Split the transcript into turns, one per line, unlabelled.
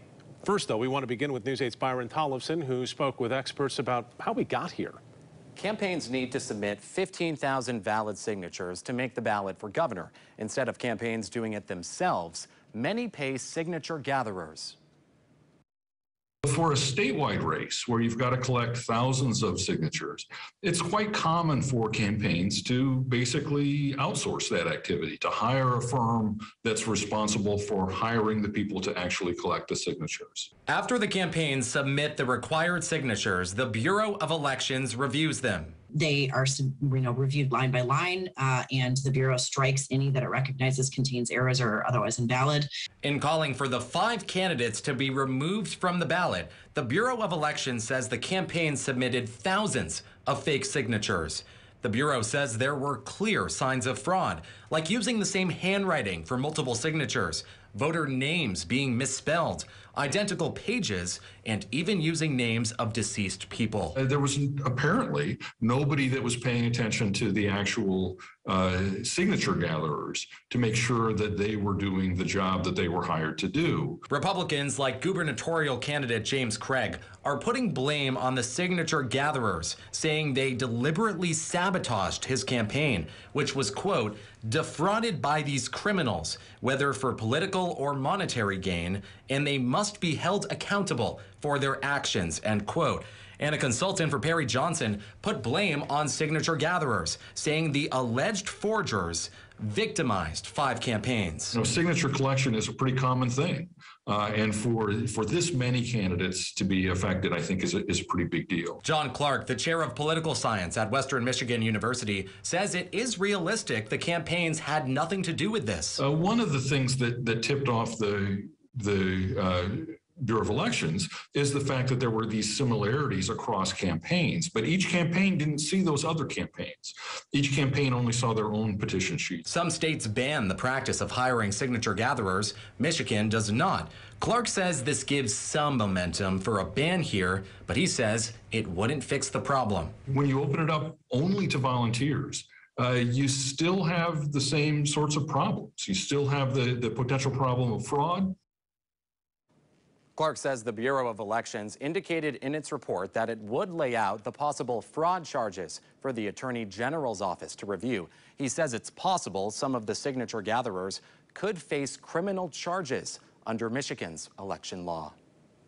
First, though, we want to begin with News 8's Byron Tollefson, who spoke with experts about how we got here.
Campaigns need to submit 15,000 valid signatures to make the ballot for governor. Instead of campaigns doing it themselves, many pay signature gatherers.
For a statewide race where you've got to collect thousands of signatures, it's quite common for campaigns to basically outsource that activity, to hire a firm that's responsible for hiring the people to actually collect the signatures.
After the campaigns submit the required signatures, the Bureau of Elections reviews them.
They are, you know, reviewed line by line, uh, and the Bureau strikes any that it recognizes contains errors or otherwise invalid.
In calling for the five candidates to be removed from the ballot, the Bureau of Elections says the campaign submitted thousands of fake signatures. The Bureau says there were clear signs of fraud, like using the same handwriting for multiple signatures, voter names being misspelled, identical pages, and even using names of deceased people.
Uh, there was apparently nobody that was paying attention to the actual uh, signature gatherers to make sure that they were doing the job that they were hired to do.
Republicans, like gubernatorial candidate James Craig, are putting blame on the signature gatherers, saying they deliberately sabotaged his campaign, which was, quote, defrauded by these criminals, whether for political or monetary gain, and they must be held accountable for their actions, end quote. And a consultant for Perry Johnson put blame on signature gatherers, saying the alleged forgers victimized five campaigns.
You know, signature collection is a pretty common thing. Uh, and for for this many candidates to be affected, I think is a, is a pretty big deal.
John Clark, the chair of political science at Western Michigan University, says it is realistic the campaigns had nothing to do with this.
Uh, one of the things that that tipped off the the uh, Bureau of Elections is the fact that there were these similarities across campaigns, but each campaign didn't see those other campaigns. Each campaign only saw their own petition sheets.
Some states ban the practice of hiring signature gatherers. Michigan does not. Clark says this gives some momentum for a ban here, but he says it wouldn't fix the problem.
When you open it up only to volunteers, uh, you still have the same sorts of problems. You still have the, the potential problem of fraud.
Clark says the Bureau of Elections indicated in its report that it would lay out the possible fraud charges for the Attorney General's office to review. He says it's possible some of the signature gatherers could face criminal charges under Michigan's election law.